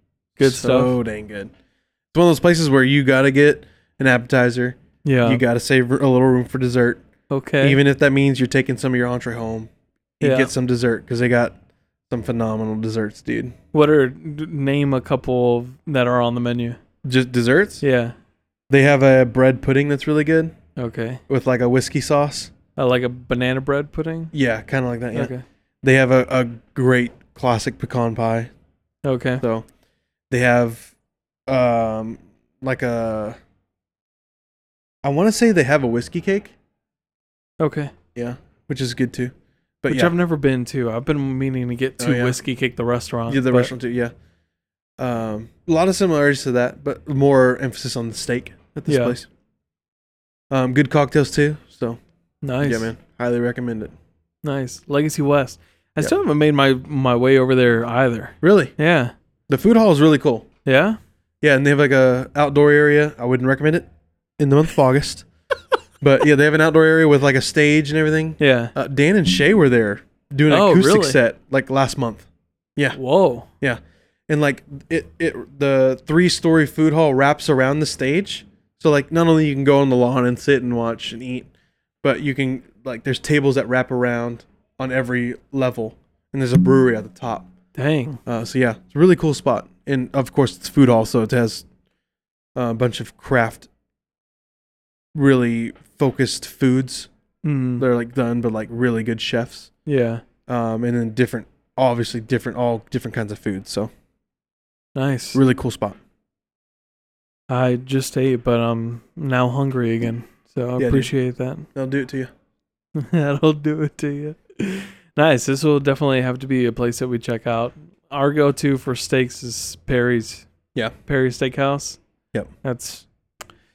good stuff. So dang good. It's one of those places where you gotta get an appetizer. Yeah. you gotta save a little room for dessert, okay. even if that means you're taking some of your entree home. You Yeah. get some dessert because they got some phenomenal desserts, dude. what are d- name a couple of- that are on the menu? Just desserts. Yeah. They have a bread pudding that's really good Okay. with like a whiskey sauce. Uh, like a banana bread pudding. Yeah, kind of like that. Yeah. Okay. They have a, a great classic pecan pie. Okay. So they have um like a I want to say they have a whiskey cake. Okay. Yeah, which is good too. But Which yeah, I've never been to. I've been meaning to get Oh, to yeah. Whiskey Cake, the restaurant. yeah, the but- restaurant too. Yeah, um, a lot of similarities to that, but more emphasis on the steak at this Yeah. place. Um, good cocktails too. So Nice. yeah, man, highly recommend it. Nice. Legacy West. I Yeah. still haven't made my my way over there either. Really, Yeah. the food hall is really cool. Yeah. Yeah, and they have like a outdoor area. I wouldn't recommend it in the month of August, but yeah, they have an outdoor area with like a stage and everything. Yeah. Uh, Dan and Shay were there doing an Oh, acoustic really? set like last month. Whoa. and like it, it the three story food hall wraps around the stage so like not only you can go on the lawn and sit and watch and eat but you can like there's tables that wrap around on every level and there's a brewery at the top Dang. uh, so yeah it's a really cool spot and of course it's food hall so it has uh, a bunch of craft really focused foods Mm. they're like done but like really good chefs Yeah. um, and then different obviously different all different kinds of food so Nice. really cool spot I just ate, but I'm now hungry again. So I dude. appreciate that. i'll do it to you That'll do it to you. Nice. This will definitely have to be a place that we check out. Our go-to for steaks is Perry's. Yeah. Perry's Steakhouse. Yep. That's